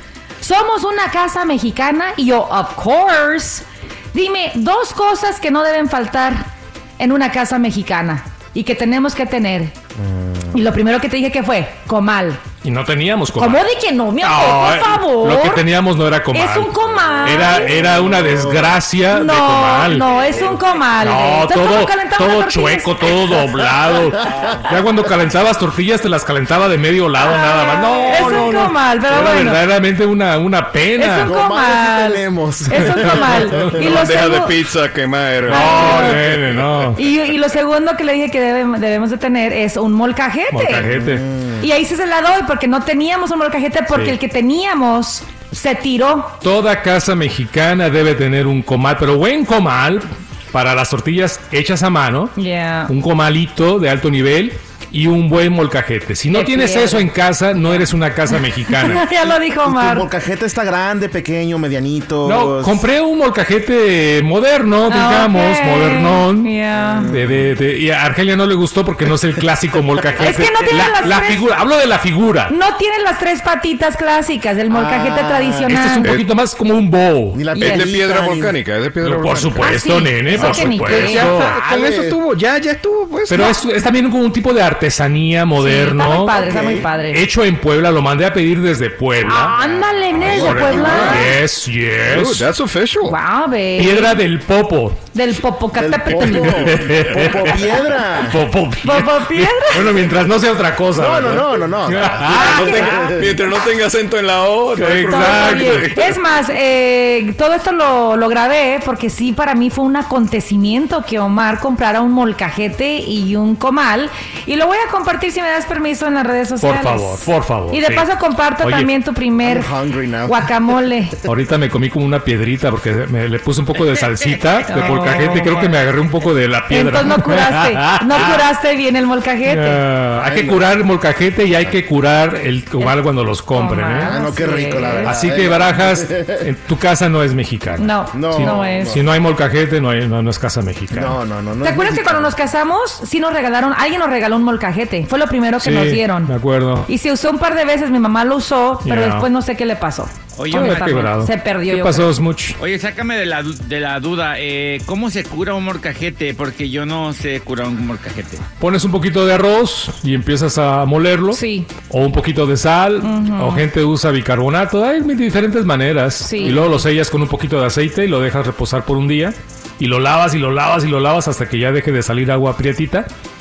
Somos una casa mexicana y yo, of course. Dime dos cosas que no deben faltar en una casa mexicana y que tenemos que tener. Y lo primero que te dije que fue comal. Y no teníamos Mm. comal. ¿Cómo de que no, mi amor? No, eh, por favor. Lo que teníamos no era comal. Es un comal. Era, era una desgracia no, de comal. no, es un comal. No, Estás como todo, calentando todo las tortillas. chueco, todo doblado. Ya cuando calentabas tortillas te las calentaba de medio lado nada más. No, es un no, no. comal, pero Era bueno. verdaderamente una, una pena. Es un Comal comal. sí tenemos. Es un comal. Y lo, bandeja de segu- pizza quemar. No, nene, no. y- y lo segundo que le dije que debem- debemos de tener es un molcajete. Molcajete. Y ahí sí se la doy porque no teníamos un molcajete porque Sí. el que teníamos se tiró. Toda casa mexicana debe tener un comal, pero buen comal para las tortillas hechas a mano, Yeah. un comalito de alto nivel y un buen molcajete. Si no Qué tienes piedra. eso en casa, no eres una casa mexicana. ya lo dijo Y tu Omar. molcajete está grande, pequeño, medianito. No, compré un molcajete moderno, digamos, Ah, Ok. modernón. Yeah. De- de- de- y a Argelia no le gustó porque no es el clásico molcajete. Es que no tiene la, las la tres- figura, hablo de la figura. No tiene las tres patitas clásicas del molcajete Ah, tradicional. Este es un poquito más como un bowl. Ni la Es Es de pelita, piedra ni- volcánica, es de piedra Por volcánica. supuesto, Ah, sí. nene, No, por que ni qué. Ya, supuesto. con Dale. eso estuvo, ya, ya estuvo, pues. Pero es, es también como un tipo de artesanía Sí, moderno. está muy padre, está muy padre. Hecho en Puebla, lo mandé a pedir desde Puebla. Ándale, Nel, de Por ejemplo. Puebla. Yes, Dude, Uh, yes. that's official. Wow, ve. Piedra del Popo. Del Del Popocatépetl. popo. Popo piedra. Popo. Popo piedra. Bueno, mientras no sea otra cosa. Ah. No, ¿verdad? no, no, no, no. No tenga- mientras no tenga acento en la O. no hay Exacto. Todo problema. está bien. Es más, eh, todo esto lo, lo grabé porque sí, para mí fue un acontecimiento que Omar comprara un molcajete y un comal y lo Lo voy a compartir si me das permiso en las redes sociales. favor, por favor, Y de sí. paso comparto Oye. también tu primer I'm hungry now. guacamole. Ahorita me comí como una piedrita porque me, le puse un poco de salsita de No, molcajete. Creo que me agarré un poco de la piedra. Entonces no curaste, no curaste bien el molcajete. Ah, hay que curar el molcajete y hay que curar el comal cuando los compren. Ah, ¿eh? no, qué rico, la verdad. Así eh. que Barajas, en tu casa no es mexicana. No, no, No, es. Si no hay molcajete, no, hay- no, no es casa mexicana. No, no, no. no ¿Te es acuerdas que cuando mexicano. nos casamos, sí nos regalaron, alguien nos regaló un molcajete? Fue lo primero que Sí, nos dieron. me acuerdo. Y se usó un par de veces, mi mamá lo usó, pero Ya. después no sé qué le pasó. Oye, Todo me- está mal. Quebrado. Se perdió. ¿Qué yo pasó, creo. Smuch? Oye, sácame de la, du- de la duda. eh, ¿Cómo se cura un morcajete? Porque yo no sé curar un morcajete. Pones un poquito de arroz y empiezas a molerlo. Sí. O un poquito de sal. O gente usa bicarbonato. Hay mil diferentes maneras. Sí. Y luego lo sellas con un poquito de aceite y lo dejas reposar por un día. Y lo lavas y lo lavas y lo lavas hasta que ya deje de salir agua prietita.